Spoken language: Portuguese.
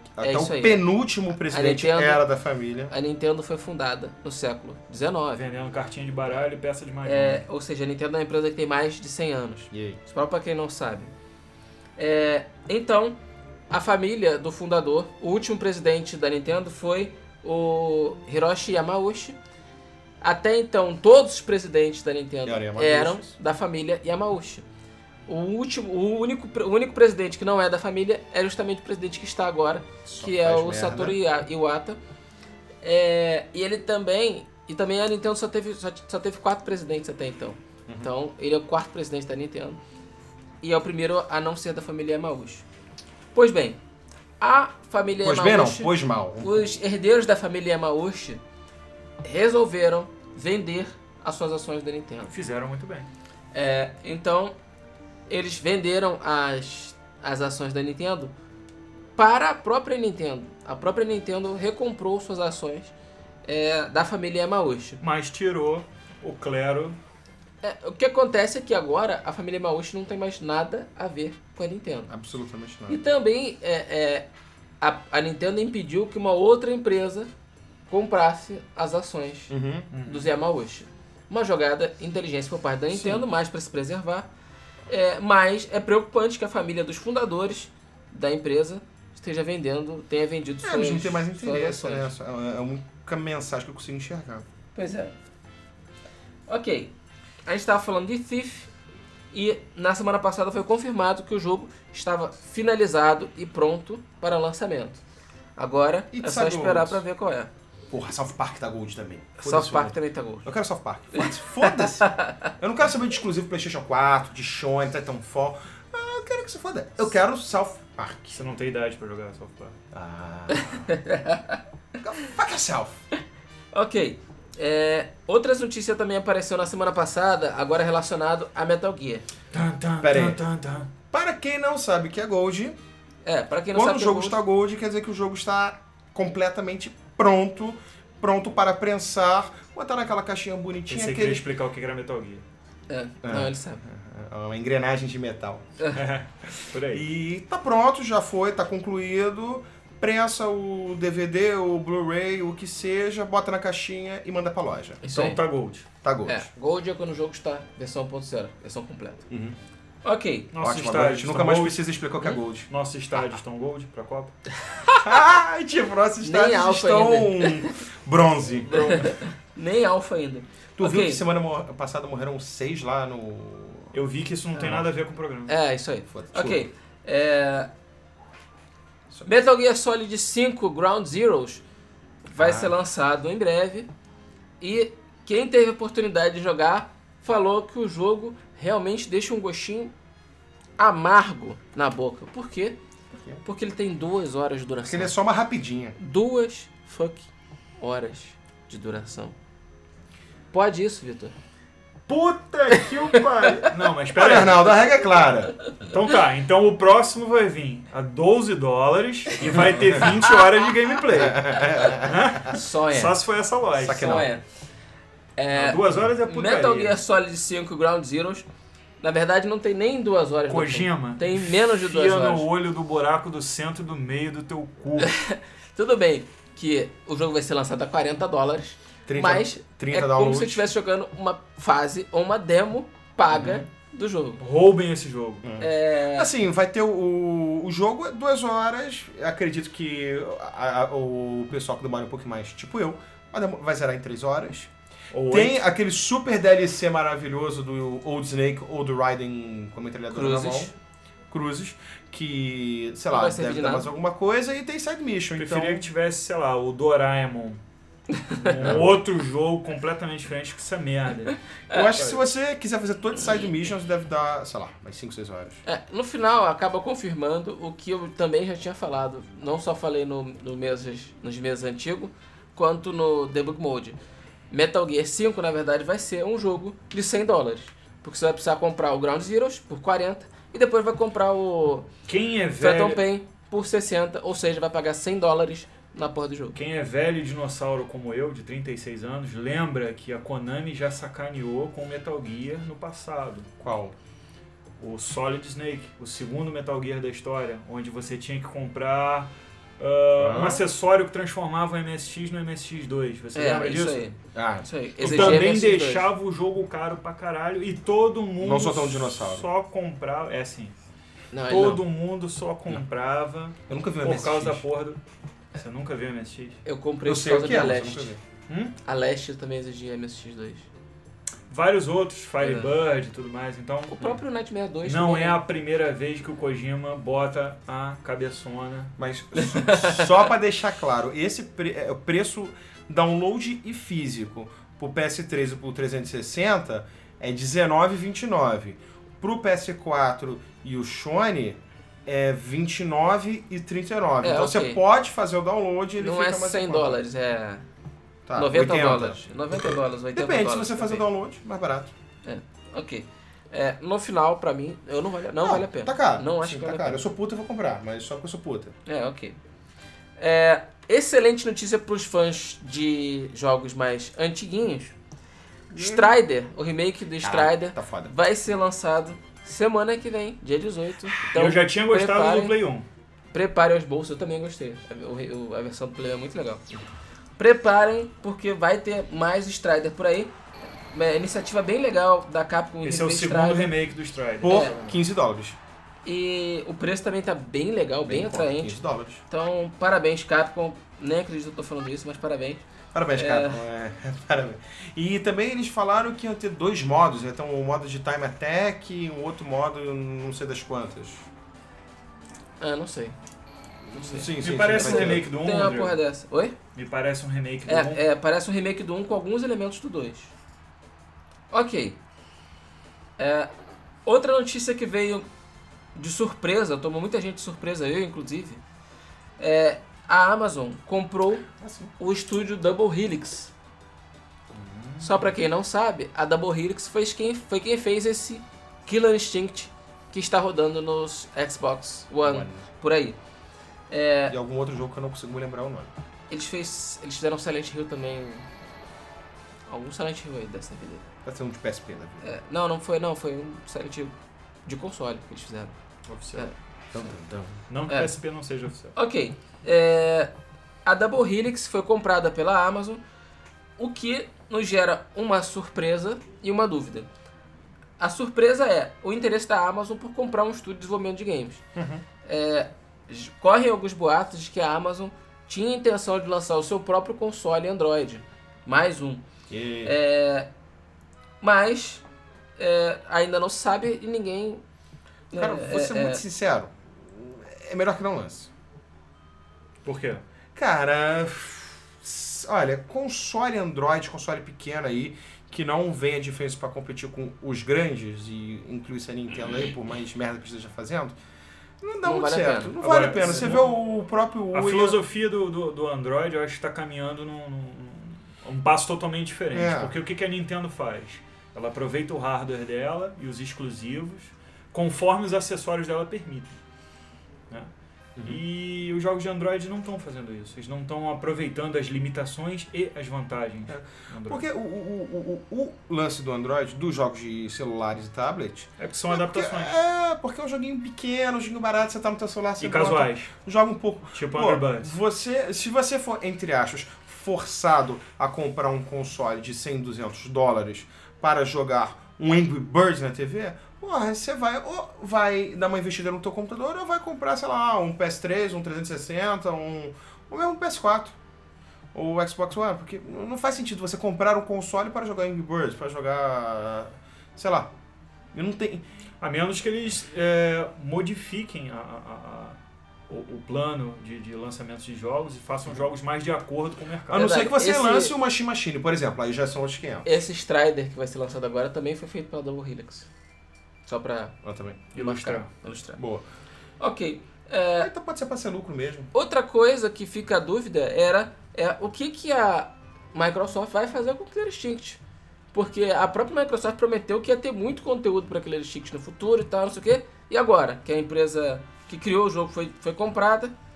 Até isso o aí. penúltimo presidente Nintendo- era da família. A Nintendo foi fundada no século XIX. Vendendo cartinha de baralho e peça de magia. É, ou seja, a Nintendo é uma empresa que tem mais de 100 anos. E aí? Só pra quem não sabe. É, então, a família do fundador, o último presidente da Nintendo foi o Hiroshi Yamauchi. Até então, todos os presidentes da Nintendo Era Yamauchi. eram da família Yamauchi. O, último, o, único, pre- o único presidente que não é da família é justamente o presidente que está agora, Só que faz é o merda. né? Satoru Ia- Iwata. É, e ele também. E também a Nintendo só teve, só, só teve quatro presidentes até então. Uhum. Então, ele é o quarto presidente da Nintendo. E é o primeiro a não ser da família Yamauchi. Pois bem, a família Pois bem, não. Yamauchi- Pois mal. os herdeiros da família Yamauchi resolveram vender as suas ações da Nintendo. Fizeram muito bem. É, então, eles venderam as, as ações da Nintendo para a própria Nintendo. A própria Nintendo recomprou suas ações é, da família Yamauchi. Mas tirou o clero É, o que acontece é que agora a família Mauchi não tem mais nada a ver com a Nintendo. Absolutamente nada. E também é, é, a, a Nintendo impediu que uma outra empresa comprasse as ações Uhum. dos Yamauchi. Uma jogada inteligente por parte da Nintendo, mais para se preservar. É, mas é preocupante que a família dos fundadores da empresa esteja vendendo, tenha vendido É, suas eles não têm mais suas interesse, ações. né? É a única mensagem que eu consigo enxergar. Pois é. Ok. A gente estava falando de Thief e na semana passada foi confirmado que o jogo estava finalizado e pronto para lançamento. Agora E é só Tsagold? esperar para ver qual é. Porra, South Park tá Gold também. South Foda-se, né? Park eu- também tá gol. Eu quero South Park. Foda-se. Foda-se. eu não quero saber de exclusivo PlayStation 4, de Shone, Titanfall. Ah, eu quero que se foda. Eu quero South Park. Você não tem idade pra jogar South Park. Ah. Fuck yourself. Ok. É, outras notícias também apareceu na semana passada, agora relacionado a Metal Gear. Tan, tan, Pera tan, aí. tan, tan. Para quem não sabe o que é Gold, É, para quem não quando o sabe, jogo eu- está Gold, quer dizer que o jogo está completamente pronto. Pronto para prensar, botar naquela caixinha bonitinha, Pensei que eu ia aquele explicar o que era Metal Gear. É, não, ele sabe. É uma engrenagem de metal. Por aí. E tá pronto, já foi, tá concluído. Prensa o DVD, o Blu-ray, o que seja, bota na caixinha e manda pra loja. Isso aí. Então tá Gold. Tá gold. É, Gold é quando o jogo está versão 1.0, versão completa. Uhum. Ok. Nossos Ótimo, agora a estádios gente estão nunca mais gold. precisa explicar o Hum? que é gold. Nossos estádios estão gold pra Copa. Ai, tipo, nossos Nem estádios alfa estão bronze. Nem alfa ainda. Tu viu Ok. que semana mo- passada morreram seis lá no... Eu vi que isso não tem nada a ver com o programa. É, isso aí. Foda-se. Ok. É... Metal Gear Solid 5 Ground Zeroes vai Ah. ser lançado em breve. E quem teve a oportunidade de jogar falou que o jogo realmente deixa um gostinho amargo na boca. Por quê? quê? Porque ele tem duas horas de Porque duração. ele é só uma rapidinha. Duas fuck horas de duração. Pode isso, Vitor? É. Puta que o pai! Não, mas Olha, pera aí. Arnaldo, a regra é clara. Então tá, então o próximo vai vir a 12 dólares e vai ter 20 horas de gameplay. Só é. Só se for essa Ah, Só que lógica. Só é. Não, Duas horas é putaria. Metal Gear Solid 5 Ground Zeroes, na verdade não tem nem duas horas. não Kojima. Tem Tem menos de duas Fia horas. no olho do buraco do centro e do meio do teu cu. tem. Tudo bem que o jogo vai ser lançado a 40 dólares, 30, mas 30 é como downloads. se eu estivesse jogando uma fase ou uma demo paga do jogo. Roubem esse jogo. É. Assim, vai ter o, o jogo é duas horas. Acredito que a- a- o pessoal que demora um pouco mais, tipo eu, vai demo- vai zerar em três horas. Ou Tem oito. aquele super DLC maravilhoso do Old Snake ou do Raiden com a metralhadora na mão. Cruzes. Cruzes. Que, sei Não lá, vai servir deve de dar nada. mais alguma coisa. E tem side mission, então... Preferia que tivesse, sei lá, o Doraemon. Um outro jogo completamente diferente que essa merda. É. Eu acho que se você quiser fazer todo esse side mission, você deve dar, sei lá, mais 5, 6 horas. É, no final acaba confirmando o que eu também já tinha falado, não só falei no, no mesas, nos meses antigos, quanto no Debug Mode. Metal Gear 5, na verdade, vai ser um jogo de 100 dólares, porque você vai precisar comprar o Ground Zeroes por 40 e depois vai comprar o Quem é Phantom velho. Pain por 60, ou seja, vai pagar 100 dólares na porra do jogo. Quem é velho e dinossauro como eu, de 36 anos, lembra que a Konami já sacaneou com o Metal Gear no passado. Qual? O Solid Snake, o segundo Metal Gear da história, onde você tinha que comprar ah, Ah. um acessório que transformava o MSX no MSX2. Você É, lembra isso disso? aí. Ah, Isso aí. Eu Exigia também MSX2. deixava o jogo caro pra caralho e todo mundo Não sou tão dinossauro. só comprava. É assim, Não, ele não. é todo mundo só comprava eu nunca vi um por MSX. causa da porra do. Você nunca viu MSX? Eu comprei Eu por sei o causa que é, da mas eu nunca Leste. vi. Hum? A Leste também exigia MSX2. Vários outros, Firebird e tudo mais, então. É. O próprio Nightmare 2 Não também é a primeira vez que o Kojima bota a cabeçona. Mas só- só pra deixar claro, esse pre- é, o preço download e físico pro PS3 e pro 360 é R$19,29. Pro PS4 e o Sony é R$29,39. É, então ok. você pode fazer o download e ele Não fica é mais 100 em conta. dólares, é Tá, 90 80. dólares. 90 dólares, 80 Depende, se dólares. você fazer o também. download, mais barato. Ok. É, no final, pra mim, eu não, vale, não, vale a pena. Tá caro. Não acho Sim, que tá vale a caro. Eu pena. sou puta e vou comprar, mas só porque eu sou puta. É, ok. É, excelente notícia pros fãs de jogos mais antiguinhos. Strider, o remake do Strider, Tá foda. vai ser lançado semana que vem, dia 18. Então, eu já tinha gostado preparem- do Play 1. Preparem os bolsos, eu também gostei. A, o- o- a versão do Play é muito legal. Preparem, porque vai ter mais Strider por aí. Uma iniciativa bem legal da Capcom. em Esse é o rever segundo um Strider. remake do Strider. Por É. 15 dólares. E o preço também tá bem legal, bem, Bem, pô, atraente. 15 dólares. Então, parabéns, Capcom. Nem acredito que eu tô falando isso, mas parabéns. Parabéns, É. cara. É, Parabéns. E também eles falaram que iam ter dois modos, né? Então, um modo de time attack e um outro modo, não sei das quantas. Ah, não sei. Sim, sim, Me sim, parece um vai ter. remake do 1, Tem uma Andrew. porra dessa. Oi? Me parece um remake do 1. É, é, parece um remake do 1 com alguns elementos do 2. Ok. É, outra notícia que veio de surpresa, tomou muita gente de surpresa, eu inclusive, é a Amazon comprou Ah, sim. o estúdio Double Helix. Só pra quem não sabe, a Double Helix foi quem, foi quem fez esse Killer Instinct que está rodando nos Xbox One, One. por aí. É, E algum outro jogo que eu não consigo me lembrar o nome. Eles, fez, eles fizeram Silent Hill também. Algum Silent Hill aí dessa vida. Tá sendo de PSP da vida. É, não, não foi, não, foi um Silent Hill de console que eles fizeram. Oficial. É. Dum, dum, dum. Não que É. o PSP não seja oficial. Ok. é, a Double Helix foi comprada pela Amazon, o que nos gera uma surpresa e uma dúvida. A surpresa é o interesse da Amazon por comprar um estúdio de desenvolvimento de games. É, j- correm alguns boatos de que a Amazon tinha a intenção de lançar o seu próprio console Android. Mais um. E- Mas é, ainda não se sabe e ninguém. Cara, é, vou ser muito sincero. É melhor que não lance. Por quê? Cara, s- olha, console Android, console pequeno aí, que não vem a diferença pra competir com os grandes, e inclui-se a Nintendo aí, por mais merda que esteja fazendo, não dá Não muito vale a certo. pena. Não vale Agora, a pena. se Você vê não- o próprio A Wii- filosofia do, do, do Android, eu acho que está caminhando num, num- um passo totalmente diferente. É. Porque o que, que a Nintendo faz? Ela aproveita o hardware dela e os exclusivos, conforme os acessórios dela permitem. né? E os jogos de Android não estão fazendo isso. Eles não estão aproveitando as limitações e as vantagens. É. do Android. Porque o, o- o- o- o lance do Android, dos jogos de celulares e tablet. É que são porque- adaptações. é, porque é um joguinho pequeno, um joguinho barato, você tá no teu celular, você E bota, casuais, joga um pouco. tipo Pô, Angry Birds. você, se você for, entre aspas, forçado a comprar um console de 100, 200 dólares para jogar um Angry Birds na TV, porra, você vai ou vai dar uma investida no teu computador ou vai comprar, sei lá, um PS3, um 360, um, ou mesmo um PS4 ou Xbox One, porque não faz sentido você comprar um console para jogar Angry Birds, para jogar, sei lá, eu não tenho... A menos que eles é, modifiquem a- a- a- a- o, o plano de, de lançamentos de jogos e façam jogos mais de acordo com o A mercado. não Verdade, ser que você esse- lance uma Machine Machine, por exemplo, aí já são outros 500. é, Esse Strider que vai ser lançado agora também foi feito pela Double Helix. Só pra Eu né, também. Ilustrar. marcar, ilustrar. Boa. Ok. é, Ah, Então pode ser pra ser lucro mesmo. outra coisa que fica a dúvida era é, o que, que a Microsoft vai fazer com o Killer Instinct. Porque a própria Microsoft prometeu que ia ter muito conteúdo para Killer Instinct no futuro e tal, não sei o quê. E agora, que a empresa que criou o jogo foi, foi comprada,